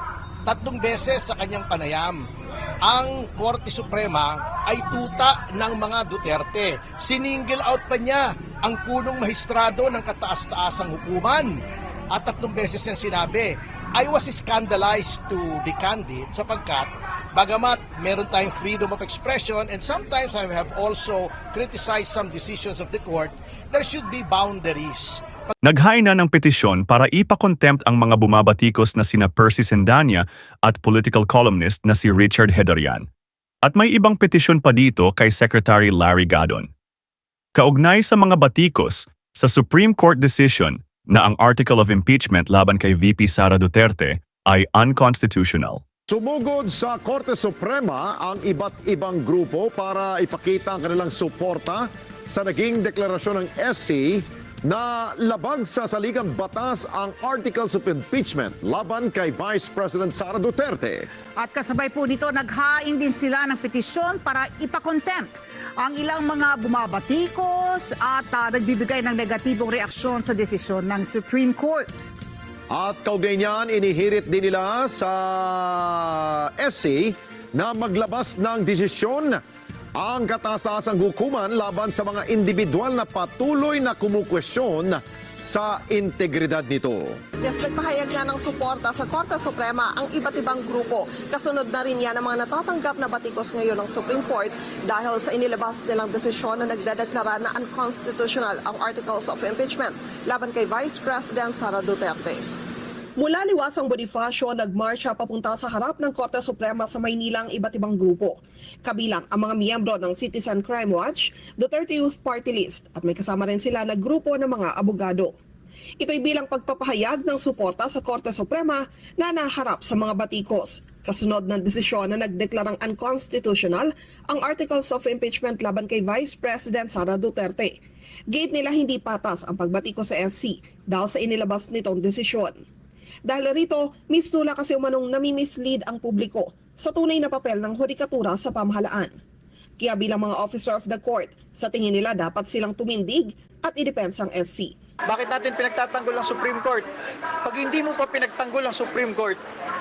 tatlong beses sa kanyang panayam, ang Korte Suprema ay tuta ng mga Duterte. Siningle out pa niya ang punong mahistrado ng kataas-taasang hukuman. At tatlong beses niyang sinabi, I was scandalized to be candid sapagkat bagamat meron tayong freedom of expression and sometimes I have also criticized some decisions of the court, there should be boundaries. Naghain na ng petisyon para ipakontempt ang mga bumabatikos na sina Percy Sendanya at political columnist na si Richard Hedarian. At may ibang petisyon pa dito kay Secretary Larry Gadon. Kaugnay sa mga batikos, sa Supreme Court decision na ang article of impeachment laban kay VP Sara Duterte ay unconstitutional. Sumugod sa Korte Suprema ang iba't ibang grupo para ipakita ang kanilang suporta sa naging deklarasyon ng SC na labag sa saligang batas ang Articles of Impeachment laban kay Vice President Sara Duterte. At kasabay po nito, naghain din sila ng petisyon para ipakontempt ang ilang mga bumabatikos at ah, nagbibigay ng negatibong reaksyon sa desisyon ng Supreme Court. At kaugnay niyan, inihirit din nila sa SC na maglabas ng desisyon ang katasasang hukuman laban sa mga individual na patuloy na kumukwestiyon sa integridad nito. Yes, nagpahayag nga ng suporta sa Korte Suprema ang iba't ibang grupo. Kasunod na rin yan ang mga natatanggap na batikos ngayon ng Supreme Court dahil sa inilabas nilang desisyon na nagdedeklara na unconstitutional ang Articles of Impeachment laban kay Vice President Sara Duterte. Mula liwasang Bonifacio, nagmarsya papunta sa harap ng Korte Suprema sa Maynila ang iba't ibang grupo. Kabilang ang mga miyembro ng Citizen Crime Watch, Duterte Youth Party List at may kasama rin sila na grupo ng mga abogado. Ito'y bilang pagpapahayag ng suporta sa Korte Suprema na naharap sa mga batikos. Kasunod ng desisyon na nagdeklarang unconstitutional ang Articles of Impeachment laban kay Vice President Sara Duterte. Gate nila hindi patas ang pagbatiko sa SC dahil sa inilabas nitong desisyon. Dahil rito, misnula kasi umanong nami-mislead ang publiko sa tunay na papel ng hudikatura sa pamahalaan. Kaya bilang mga officer of the court, sa tingin nila dapat silang tumindig at idepensa ang SC. Bakit natin pinagtatanggol ang Supreme Court? Pag hindi mo pa pinagtanggol ang Supreme Court,